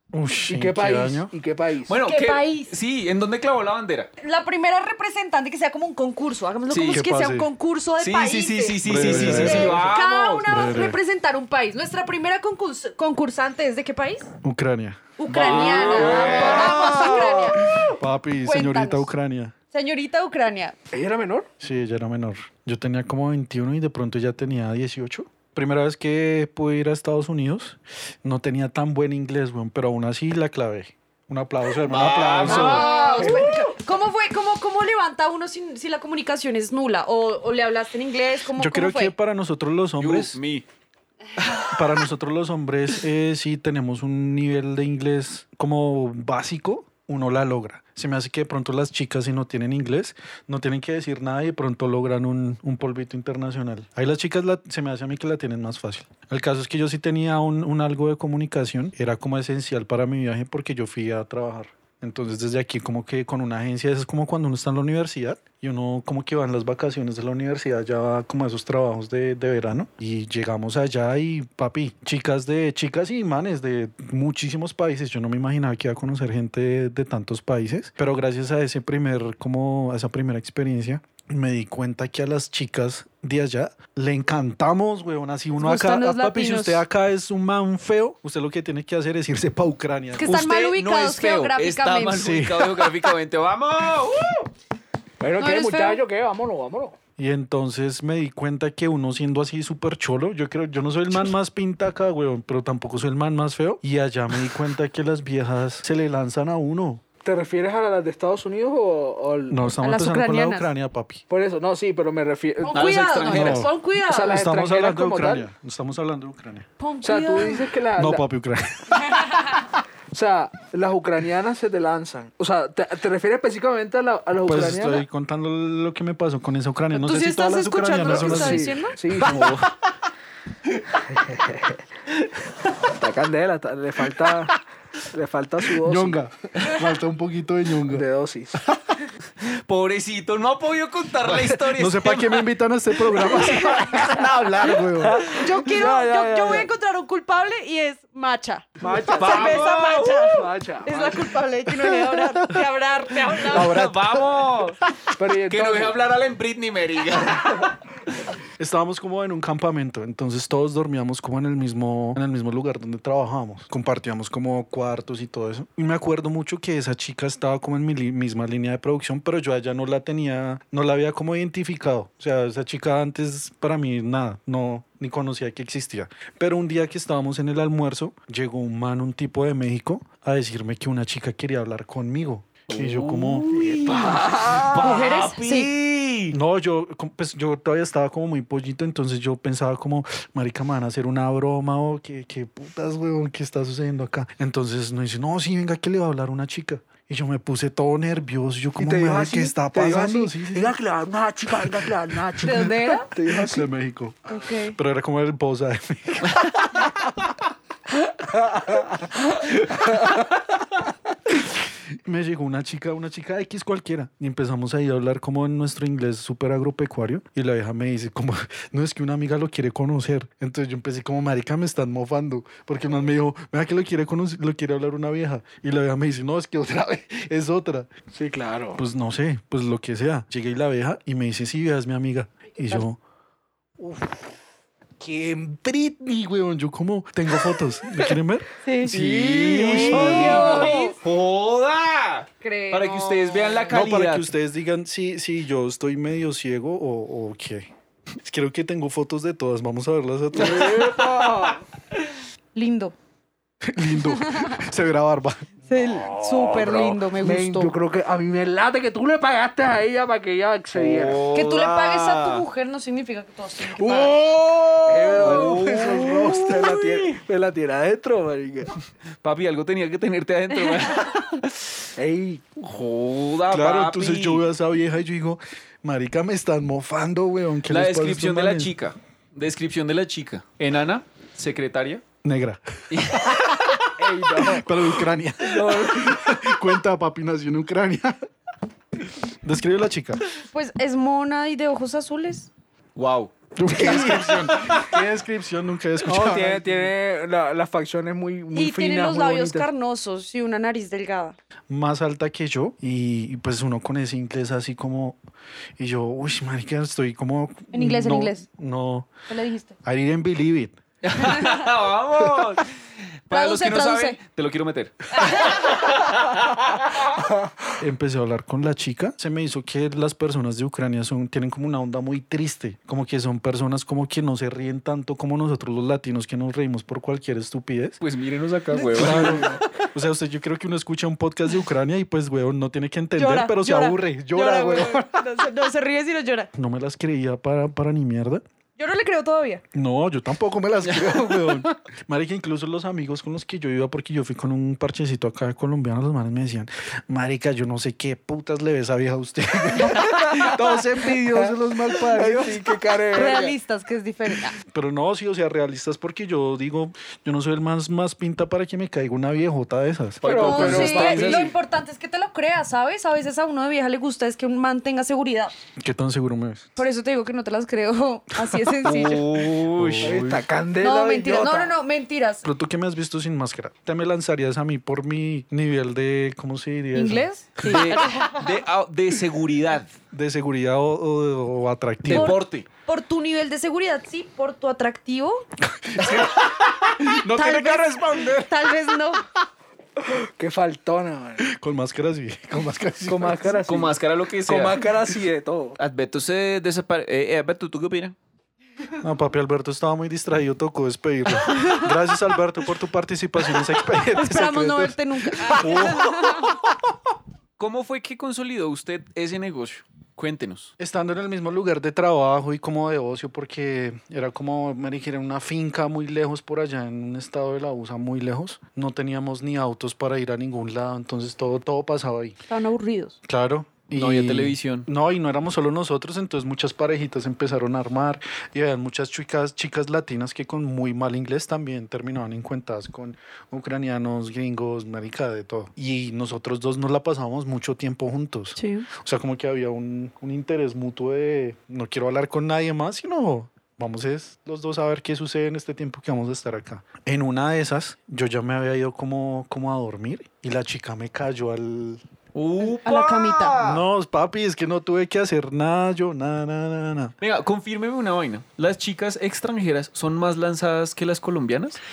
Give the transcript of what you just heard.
Ush, ¿Y ¿en qué país? año? ¿Y qué país? Bueno, ¿Qué país? Sí, ¿en dónde clavó la bandera? La primera representante que sea como un concurso. Hagámoslo Sí, como que que sea pase. un concurso de Sí, sí, países. sí, sí, sí, sí, Breve, sí, sí, breve. sí, Eh, cada vamos. una va a Breve. representar un país. Nuestra primera concurs- concursante es de qué país? Ucrania. Ucraniana. Vamos, Ucrania. Papi, Cuéntanos. señorita Ucrania. Señorita Ucrania. ¿Ella era menor? Sí, ella era menor. Yo tenía como 21 y de pronto ya tenía 18. Primera vez que pude ir a Estados Unidos, no tenía tan buen inglés, weón, pero aún así la clavé. Un aplauso, hermano, un Ah, aplauso. pues, ¿Cómo fue? ¿Cómo, cómo levanta uno si, si la comunicación es nula? ¿O, o le hablaste en inglés? ¿Cómo, Yo cómo creo fue? que para nosotros los hombres, You, me. para nosotros los hombres, eh, sí tenemos un nivel de inglés como básico, uno la logra. Se me hace que de pronto las chicas si no tienen inglés, no tienen que decir nada y de pronto logran un, un polvito internacional. Ahí las chicas la- se me hace a mí que la tienen más fácil. El caso es que yo sí tenía un, un algo de comunicación, era como esencial para mi viaje porque yo fui a trabajar. Entonces desde aquí como que con una agencia, eso es como cuando uno está en la universidad y uno como que va en las vacaciones de la universidad, ya va como a esos trabajos de, de verano y llegamos allá y papi, chicas de chicas y manes de muchísimos países, yo no me imaginaba que iba a conocer gente de, de tantos países, pero gracias a ese primer, como a esa primera experiencia, me di cuenta que a las chicas de allá le encantamos, weón, así uno acá, gustan los ah, papi, si latinos. usted acá es un man feo, usted lo que tiene que hacer es irse para Ucrania. que están mal Usted ubicados no es feo, Está mal geográficamente. Sí. ubicado geográficamente. ¡Vamos! ¡Uh! Bueno, No, ¿qué eres feo. muchacho? ¿Qué? Vámonos, vámonos. Y entonces me di cuenta que uno siendo así súper cholo, yo creo, yo no soy el man más pinta acá, weón, pero tampoco soy el man más feo. Y allá me di cuenta que las viejas se le lanzan a uno. ¿Te refieres a las de Estados Unidos o, o al- No, estamos A las empezando con la de ucranianas. Ucrania, papi. Por eso, no, sí, pero me refiero. Pon A las cuidado, extranjeras. no, pon cuidado. O sea, las Estamos extranjeras hablando de como tal. Ucrania. Estamos hablando de Ucrania. pon O sea, tú cuidado. dices que Ah, la- No, la- papi, Ucrania. o sea, las ucranianas se te lanzan. O sea, ¿te, te refieres específicamente a, la- a las Pues ucranianas? estoy contando lo que me pasó con esa Ucrania. No ¿Tú sé sí si todas estás las escuchando ucranianas lo son que así. estás diciendo? Sí, La candela, está- le falta, le falta su dosis. Ñonga. Falta un poquito de De ñonga. dosis. Pobrecito, no ha podido contar la historia. No sé para qué me invitan a este programa. si van a hablar, weón. Yo quiero, Ya, ya, yo, ya, yo voy a ya. encontrar un culpable y es Macha. Macha, Cerveza Macha. Macha, Es la macha. culpable de que no deje hablar, de hablar, de hablar. Ahora, ¡Vamos! Pero y Que no entonces, deje hablar a la Britney, Meriga. Estábamos como en un campamento, entonces todos dormíamos como en el mismo, en el mismo lugar donde trabajábamos. Compartíamos como cuartos y todo eso. Y me acuerdo mucho que esa chica estaba como en mi li- misma línea de producción, pero yo a ella no la tenía, no la había como identificado. O sea, esa chica antes para mí nada, no ni conocía que existía. Pero un día que estábamos en el almuerzo, llegó un man, un tipo de México, a decirme que una chica quería hablar conmigo. Y yo como... ¿Mujeres? Sí. No, yo, com- pues, yo todavía estaba como muy pollito, entonces yo pensaba como, marica, me van a hacer una broma o qué, qué putas, weón, qué está sucediendo acá. Entonces nos dice, no, sí, venga, que le va a hablar una chica. Y yo me puse todo nervioso, yo y como, te dijo madre, así, ¿qué está te dijo "Ah, pasando? así, Sí, sí, Venga, claro, una chica, venga, claro, una chica. ¿De dónde era? Te dijo sí, de México. Ok. Pero era como el posa de México. me llegó una chica, una chica X cualquiera, y empezamos ahí a hablar como en nuestro inglés súper agropecuario, y la vieja me dice como, no, es que una amiga lo quiere conocer. Entonces yo empecé como, marica, me están mofando, porque más me dijo, mira que lo quiere conocer, lo quiere hablar una vieja, y la vieja me dice, no, es que otra vez, es otra. Sí, claro. Pues no sé, pues lo que sea. Llegué y la vieja, y me dice, sí, vieja, es mi amiga. Y yo... ¿Quién? Britney, weón. Yo como tengo fotos. ¿Me quieren ver? Sí. Sí. uy, Obvio. ¡Joda! Creo. Para que ustedes vean la No, calidad. para que ustedes digan si, si yo estoy medio ciego o, o qué. Creo que tengo fotos de todas. Vamos a verlas a todas. ¡Epa! Lindo. Lindo. Se verá barba. Súper lindo, me Men, gustó. Yo creo que a mí me late que tú le pagaste a ella para que ella accediera. Oh. Que tú le Joda. pagues a tu mujer no significa que todos tienen que pagar. ¡Oh! Oh. Esos roast me la tiene, me la tiene adentro, marica. Papi, algo tenía que tenerte adentro. güey. Ey, Joda, Claro, Ah, papi. entonces yo veo a esa vieja y yo digo, marica, me están mofando, weón. ¿Qué La les pasa a estos descripción de la manes?" chica. Descripción de la chica. Enana, secretaria. Negra. ey, no. Pero de Ucrania. Cuenta, papi, nació en Ucrania. Describe la chica. Pues es mona y de ojos azules. Wow. ¿Qué descripción? ¿Qué descripción? Nunca he escuchado. No, tiene, tiene la- las facciones muy, muy y finas. tiene los muy labios bonitas. carnosos y una nariz delgada. más alta que yo y, y, pues uno con ese inglés así como y yo, uy, marica, estoy como En inglés, en no, inglés. No, ¿Qué le dijiste? I didn't believe it. ¡Vamos! Para los Traduce, que no traduce. saben, te lo quiero meter. Empecé a hablar con la chica, se me hizo que las personas de Ucrania son tienen como una onda muy triste, como que son personas como que no se ríen tanto como nosotros los latinos que nos reímos por cualquier estupidez. Pues mírenos acá, huevón. Claro. O sea, usted, yo creo que uno escucha un podcast de Ucrania y pues, weón, no tiene que entender, Llora, pero se llora, aburre, llora, weón. güey. No se, no se ríe sino llora. No me las creía para, para ni mierda. Yo no le creo todavía. No, yo tampoco me las creo, weón. Marica, incluso los amigos con los que yo iba, porque yo fui con un parchecito acá colombiano, los manes me decían, Marica, yo no sé qué putas le ves a vieja a usted. Todos envidiosos los Ay, malparidos. sí, qué cara de verga. Realistas, que es diferente. Ah, Pero no, sí, o sea, realistas, porque yo digo, yo no soy el más, más pinta para que me caiga una viejota de esas. Pero- no, pero sí, está lo bien. importante es que te lo creas, ¿sabes? A veces a uno de vieja le gusta es que un man tenga seguridad. ¿Qué tan seguro me ves? Por eso te digo que no te las creo. Así es Uh. sencillo. Uy. Esta candela no, mentiras. No, bellota. no, no, mentiras. Pero tú que me has visto sin máscara, ¿te me lanzarías a mí por mi nivel de, ¿cómo se diría? eso? ¿Inglés? De, de- ah, de seguridad. De seguridad o, o- o atractivo. Deporte. Por tu nivel de seguridad, sí. Por tu atractivo, No Tal tiene que vez- responder. tal vez no. Qué faltona, man. Con máscaras sí, con máscaras sí. Con máscara así. Con máscara lo que sea. Con máscara así de todo. Adbeto se desaparece. Adbeto, ¿tú qué opinas? No, papi Alberto estaba muy distraído, tocó despedirlo. Gracias, Alberto, por tu participación en ese expediente. Esperamos no secreto. verte nunca. Ah, ¿Cómo fue que consolidó usted ese negocio? Cuéntenos. Estando en el mismo lugar de trabajo y como de ocio, porque era como, me dijeron, una finca muy lejos por allá, en un estado de la USA muy lejos. No teníamos ni autos para ir a ningún lado, entonces todo, todo pasaba ahí. Estaban aburridos. Claro. No había televisión. No, y no éramos solo nosotros, entonces muchas parejitas empezaron a armar y había muchas chicas, chicas latinas que con muy mal inglés también terminaban encuentadas con ucranianos, gringos, marica, de todo. Y nosotros dos nos la pasábamos mucho tiempo juntos. Sí. O sea, como que había un, un interés mutuo de no quiero hablar con nadie más, sino vamos es los dos a ver qué sucede en este tiempo que vamos a estar acá. En una de esas, yo ya me había ido como, como a dormir y la chica me cayó al, A la camita. no, papi, es que no tuve que hacer nada, yo, nada, nada, nada, nada. Venga, confírmeme una vaina. ¿Las chicas extranjeras son más lanzadas que las colombianas?